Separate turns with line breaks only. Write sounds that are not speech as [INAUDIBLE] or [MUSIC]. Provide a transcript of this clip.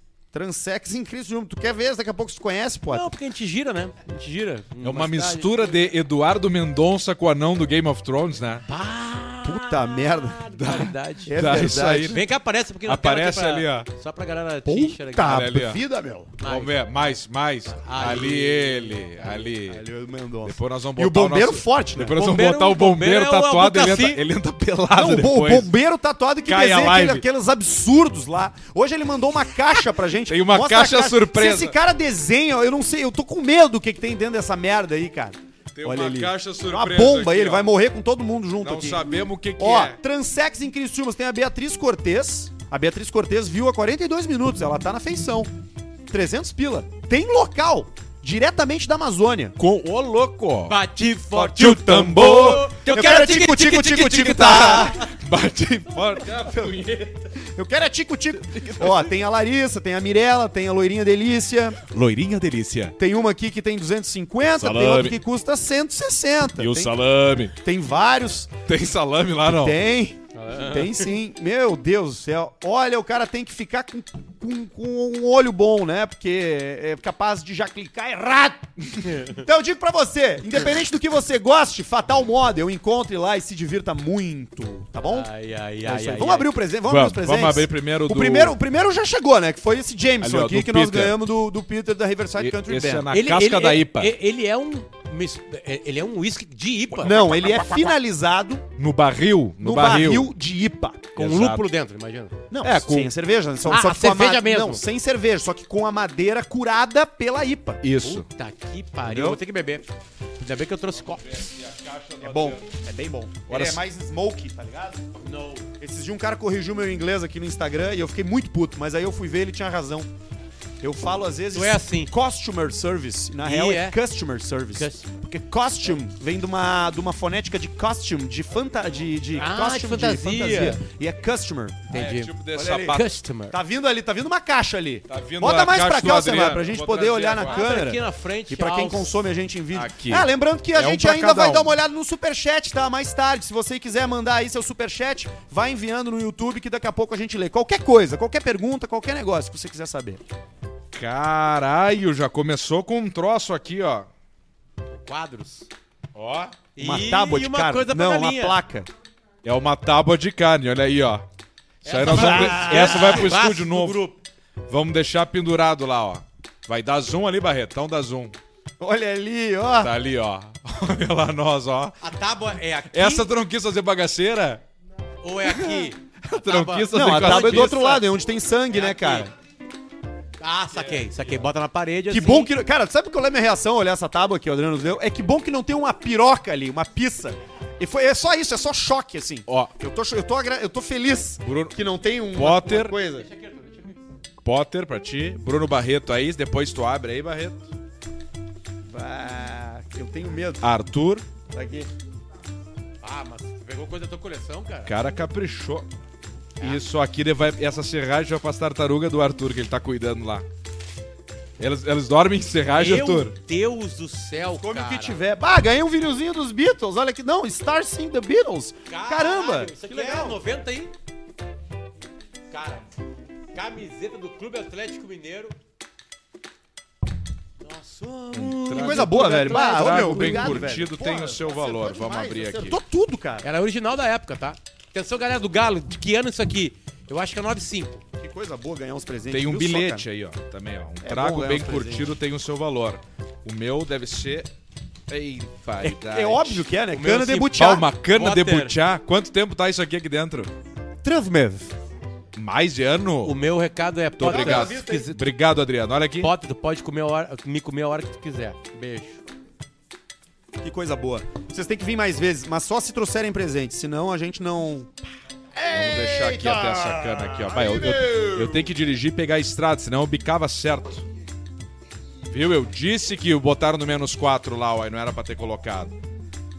transex em Criciúma. Tu quer ver? Daqui a pouco tu conhece, pô.
Não, porque a gente gira, né? A gente gira.
É uma
cidade.
mistura
né?
de Eduardo Mendonça com o anão do Game of Thrones, né?
Pá,
Puta merda.
Verdade.
É
Dá
verdade.
isso aí, né?
Vem cá, aparece porque na
Aparece
tela aqui
ali,
Só pra galera teacher aqui.
Puta
Olha ali, ó.
vida, meu.
Vamos ver, mais, mais. Ali, ele, ali.
Ali o Mendonça.
Depois nós vamos botar
E o bombeiro
nosso-
forte, né?
Depois nós
Bombeiro-
vamos botar o bombeiro,
bombeiro é o
tatuado, ele
Abacaxi.
entra, ele entra pelado
Não, o bo-
depois.
bombeiro tatuado que
Cai a
desenha aquele-
live.
aqueles absurdos lá. Hoje ele mandou uma caixa pra gente.
Tem uma caixa surpresa.
Se esse cara desenha, eu não sei, eu tô com medo do que, que tem dentro dessa merda aí, cara.
Tem uma caixa
Uma
surpresa
bomba aí,
aqui,
ele
ó.
vai morrer com todo mundo junto
Não
aqui.
sabemos o que, que
Ó,
é.
transex em Criciúma, tem a Beatriz Cortez. A Beatriz Cortez viu há 42 minutos, ela tá na feição. 300 pila. Tem local, diretamente da Amazônia.
Com o louco.
Bati forte
Bate o tambor.
que eu quero tico, tico, tico, tico, tá.
Bate forte a punheta.
Eu quero é tico-tico. Ó, tem a Larissa, tem a Mirella, tem a Loirinha Delícia.
Loirinha delícia.
Tem uma aqui que tem 250,
Salame.
tem outra que custa 160.
E o
tem,
salame.
tem vários.
Tem salame lá, não?
Tem.
Ah.
Tem sim. Meu Deus do céu. Olha, o cara tem que ficar com, com, com um olho bom, né? Porque é capaz de já clicar errado. então eu digo pra você, independente do que você goste, Fatal Model, encontre lá e se divirta muito, tá bom?
Ai, ai,
É
ai,
isso aí.
ai,
vamos
ai.
abrir o presente, vamos, abrir
Vamos,
os presentes.
vamos abrir primeiro
o
do-
primeiro. O primeiro já chegou, né? Que foi esse Jameson
Ali, ó,
aqui
do
que nós
Peter.
ganhamos do, do Peter da Riverside
E-
Country
esse
Band.
é na casca da IPA.
Ele, ele é um. mis- Ele é um whisky de IPA.
Não, ele é finalizado
No barril. No,
no, barril.
barril.
de IPA.
Com
Exato.
lúpulo dentro, imagina.
Não,
É,
sem
com-
cerveja. Só,
Ah,
só
a
que com
cerveja
ma-
mesmo.
Não, sem cerveja, só que com a madeira curada pela IPA.
Isso.
Puta que pariu. Eu Vou ter que beber. Ainda bem que eu trouxe copo.
É bom, é bem bom.
Agora
ele é
sim.
mais smoky, tá ligado? Não. Esses dias um cara corrigiu meu inglês aqui no Instagram e eu fiquei muito puto, mas aí eu fui ver ele tinha razão. Eu falo às vezes
Tu é assim.
customer service, na
E
real é,
é.
customer service.
Custom.
Porque costume vem de uma, de uma fonética de costume, de, fanta, de, de,
Ah,
costume,
de fantasia.
E é customer.
Entendi.
É tipo de
Olha ali.
sapato.
Customer.
Tá vindo ali, tá vindo uma caixa ali.
Tá vindo
Bota
a
mais
caixa
pra
do
cá, Alcemar,
Adriano.
pra gente
Vou
poder
trazer
olhar na
agora.
câmera.
Aqui na frente.
E pra quem
aos-
consome a gente em vídeo.
Aqui.
Ah, lembrando que a
É um
gente
pra
ainda
cada
vai
um.
dar uma olhada no superchat, tá? Mais tarde. Se você quiser mandar aí seu superchat, vai enviando no YouTube que daqui a pouco a gente lê. Qualquer coisa, qualquer pergunta, qualquer negócio que você quiser saber.
Caralho, já começou com um troço aqui, ó.
Quadros.
Ó.
Uma
E
tábua de
uma
carne.
coisa pra
Não,
galinha.
uma placa.
É uma tábua de carne, olha aí, ó. Isso aí nós vamos de-
vai-
Essa vai pro
Braço
estúdio
do
novo. Vamos deixar pendurado lá, ó. Vai dar zoom ali, Barretão, dá zoom.
Olha ali, ó.
Tá ali, ó. [LAUGHS] Olha lá nós, ó.
A tábua é aqui
Essa tu não quis fazer bagaceira?
ou é aqui?
Tu não
tábua-
quis fazer
Não, [LAUGHS] a tábua é do
castiça?
outro lado, é onde tem sangue, né,
aqui.
cara?
Ah, saquei, saquei. Bota na parede
É.
É
Que
assim.
bom que. Cara, sabe qual é a minha reação ao olhar essa tábua que o Adriano nos deu? É que bom que não tem uma piroca ali, uma pizza. E foi, é só isso, é só choque, assim.
Ó,
Eu tô, cho- eu tô, agra- eu tô feliz
Bruno-
que não tem um.
Potter.
coisa.
Potter pra ti. Bruno Barreto aí, depois tu abre aí, Barreto.
Ah, eu tenho medo.
Arthur,
Tá aqui.
Ah, mas tu pegou coisa da tua coleção, cara.
cara caprichou. Isso aqui ele vai, essa serragem vai pra tartaruga do Arthur, que ele tá cuidando lá. Elas, elas dormem em serragem,
Meu
Arthur?
Deus do céu,
Come
cara.
o que tiver. Bah, ganhei um vinilzinho dos Beatles. Olha aqui. Não, Star Sim The Beatles. Caramba!
Isso aqui legal. é 90 aí. Cara, camiseta do Clube Atlético Mineiro. Nossa,
Que coisa boa, velho. Bah, ô,
Trago
meu,
bem
obrigado,
curtido
velho.
tem o seu valor. Vamos abrir aqui.
Acertou tudo, cara.
Era original da época, tá? Atenção, galera do Galo, de que ano isso aqui? Eu acho que é 95.
Que coisa boa ganhar uns presentes.
Tem um
viu só,
bilhete
cara?
aí, ó, também, ó. Um
É bom
trago
ganhar
bem
uns presentes.
curtido tem o seu valor. O meu deve ser. Ei,
É, é óbvio que é, né? Cana de
debutar.
butiá.
Uma cana de
Potter.
butiá. Quanto tempo tá isso aqui aqui dentro?
Transmev.
Mais de ano?
O meu recado é
Muito obrigado. Obrigado, Adriano. Olha aqui.
Potter, tu pode comer a hora, me comer a hora que tu quiser. Beijo.
Que coisa boa. Vocês têm que vir mais vezes, mas só se trouxerem presente, senão a gente não.
Vamos deixar aqui até essa cana aqui, ó. Vai, eu, eu- eu tenho que dirigir e pegar a estrada, senão eu bicava certo. Viu? Eu disse que botaram no menos 4 lá, ó, e não era pra ter colocado.